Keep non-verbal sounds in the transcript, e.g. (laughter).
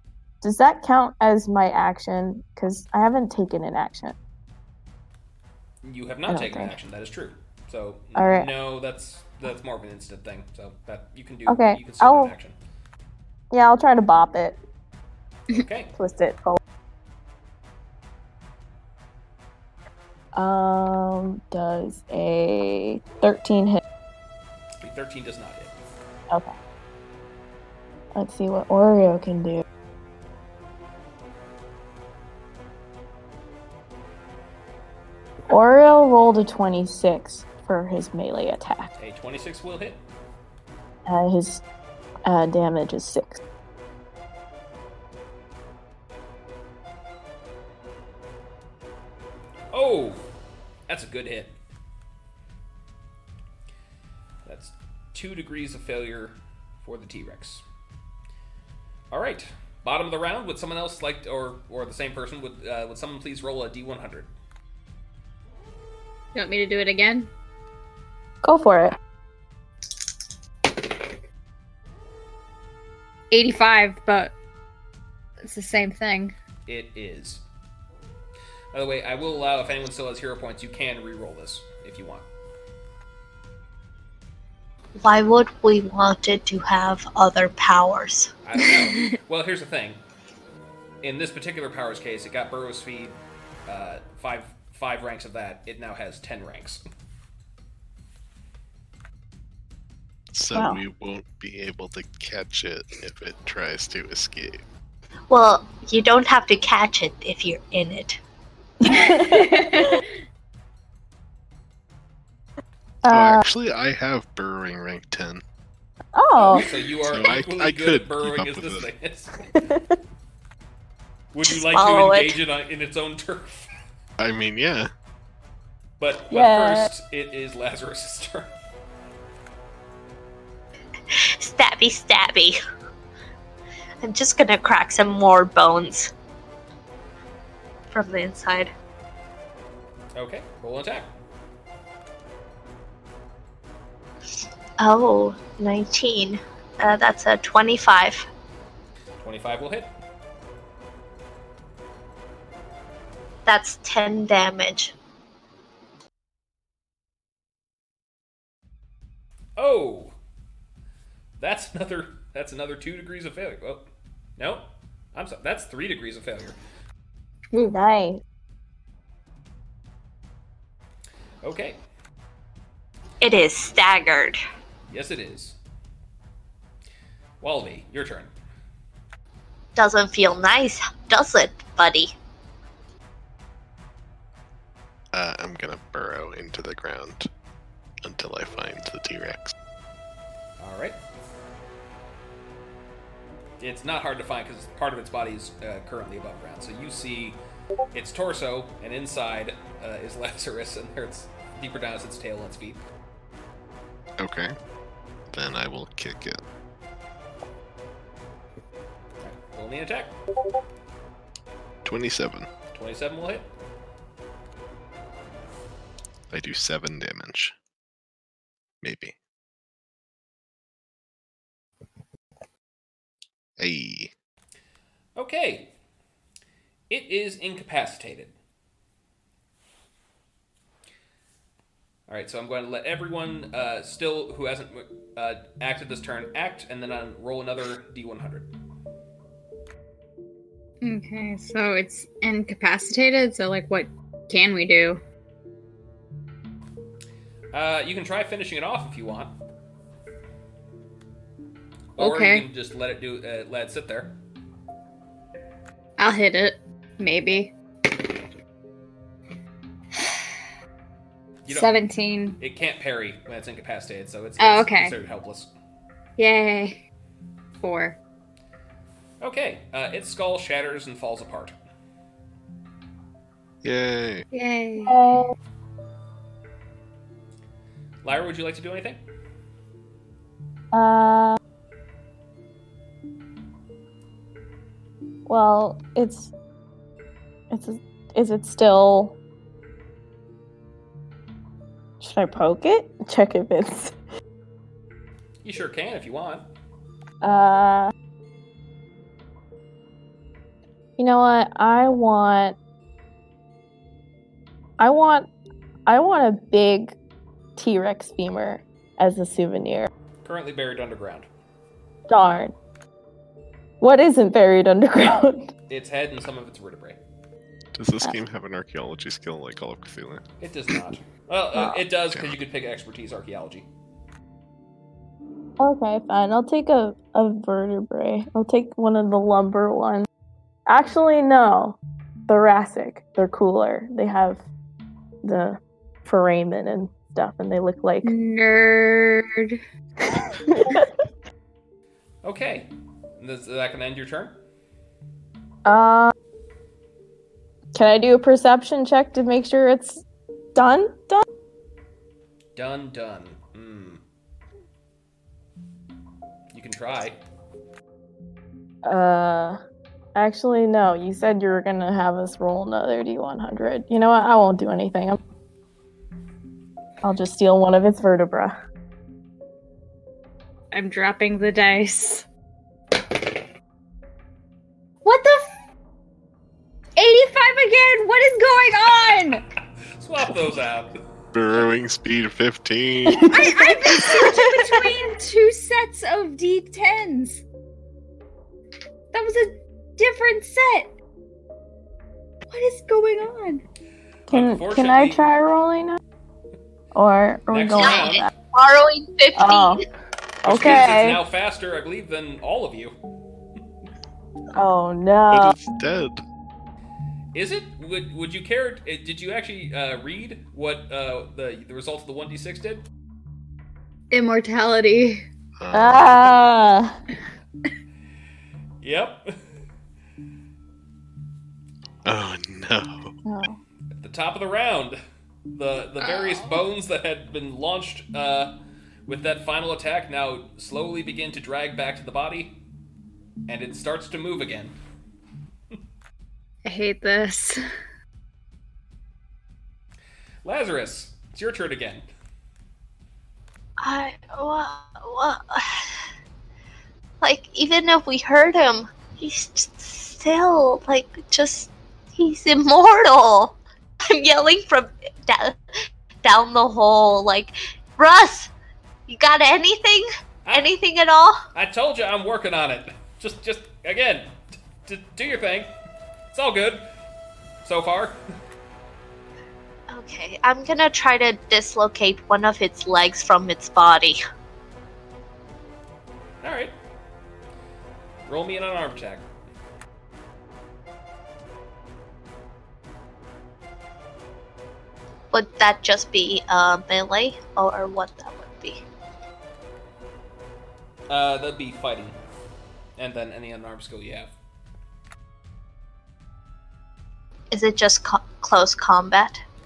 does that count as my action? Because I haven't taken an action. You have I not don't taken think. action. That is true. So Oh, All right. no, that's that's more of an instant thing. So that you can do. Okay, Oh. You can still do I'll- an action. Yeah, I'll try to bop it, Okay. (laughs) twist it forward. Um, does a 13 hit? The Thirteen does not hit. Okay. Let's see what Oreo can do. Oreo rolled a 26 for his melee attack. A twenty-six will hit. Uh, his uh, damage is 6. Oh, that's a good hit. That's two degrees of failure for the T Rex. All right, bottom of the round. Would someone else like, or or the same person? Would uh, would someone please roll a D one hundred? You want me to do it again? Go for it. 85, but it's the same thing. It is. By the way, I will allow if anyone still has hero points, you can re-roll this if you want. Why would we want it to have other powers? I don't know. well, here's the thing. In this particular powers case, it got Burrow Speed, uh, five five ranks of that. It now has ten ranks. (laughs) So Wow. we won't be able to catch it if it tries to escape. Well, you don't have to catch it if you're in it. oh, Uh, actually, I have burrowing rank 10. oh, so you are So I- equally I good could at keep burrowing up as with this it. thing is. (laughs) Would you Just like to follow it. engage it, on, in its own turf? I mean, yeah. But, but Yeah. first, it is Lazarus' (laughs) turn. Stabby, stabby. I'm just gonna crack some more bones. from the inside. Okay, roll an attack. Oh, 19. Uh, that's a 25. 25 will hit. That's 10 damage. Oh, that's another. That's another two degrees of failure. Well, no, I'm sorry. That's three degrees of failure. Nice. Okay. It is staggered. Yes, it is. Walvy, your turn. Doesn't feel nice, does it, buddy? Uh, I'm gonna burrow into the ground until I find the T Rex. All right. It's not hard to find because part of its body is uh, currently above ground. So you see its torso, and inside uh, is (laughs) Lazarus, and there it's deeper down is its tail and its feet. Okay. Then I will kick it. All right, roll me an attack. 27. 27 will hit. I do 7 damage. Maybe. Hey. Okay. It is incapacitated. All right, so I'm going to let everyone uh, still who hasn't uh, acted this turn act, and then i roll another d100. Okay, so it's incapacitated. So, like, what can we do? Uh, you can try finishing it off if you want, or Okay. you can just let it do uh, let it sit there. I'll hit it. Maybe. You don't- 17. It can't parry when it's incapacitated, so it's, it's Oh, okay. considered helpless. Yay. Four. Okay, uh, its skull shatters and falls apart. Yay. Yay. oh, Lyra, would you like to do anything? Uh, well, it's it's is it still? Should I poke it? Check if it's. You sure can if you want. Uh, you know what? I want. I want. I want a big T Rex femur as a souvenir. Currently buried underground. Darn. What isn't buried underground? (laughs) Its head and some of its vertebrae. Does this game have an archaeology skill like Call of Cthulhu? It does (coughs) not. Well, uh, Oh, Ah, it does because damn you could pick expertise archaeology. Okay, fine. I'll take a, a vertebrae. I'll take one of the lumber ones. Actually, no. Thoracic. They're cooler. They have the foramen and stuff, and they look like. Nerd. Okay. Is that going to end your turn? uh, can I do a perception check to make sure it's done? Done? Done, done. Mm. You can try. Uh, actually, no. You said you were gonna have us roll another D100. You know what? I won't do anything. I'm- I'll just steal one of its vertebrae. I'm dropping the dice. What the? F- 85 again! What is going on? Swap those out. Burrowing speed 15. I, I've been switching between two sets of D10s. That was a different set. What is going on? Can can I Unfortunately- try rolling it? Or are we Next going round. with that? Borrowing 15. Oh. Which means It's Okay. now faster, I believe, than all of you. But Oh no. it's dead. Is it? Would Would you care? uh, Did you actually uh, read what uh, the the results of the one d six did? Immortality. Uh, Ah. Yep. (laughs) oh (laughs) no. No. At the top of the round, the the various bones that had been launched uh, with that final attack now slowly begin to drag back to the body, and it starts to move again. I hate this. Lazarus, it's your turn again. I what what? Like even if we hurt him, he's just still like just he's immortal. (laughs) I'm yelling from da- down the hole like, Russ, you got anything? I- Anything at all? I told you I'm working on it. (laughs) Just, just again, d- d- do your thing. It's all good so far. (laughs) Okay, I'm gonna try to dislocate one of its legs from its body. All right. Roll me in on arm check. Would that just be uh, melee, or, or what that would be? Uh, that'd be fighting, and then any unarmed skill you have. Is it just co- close combat?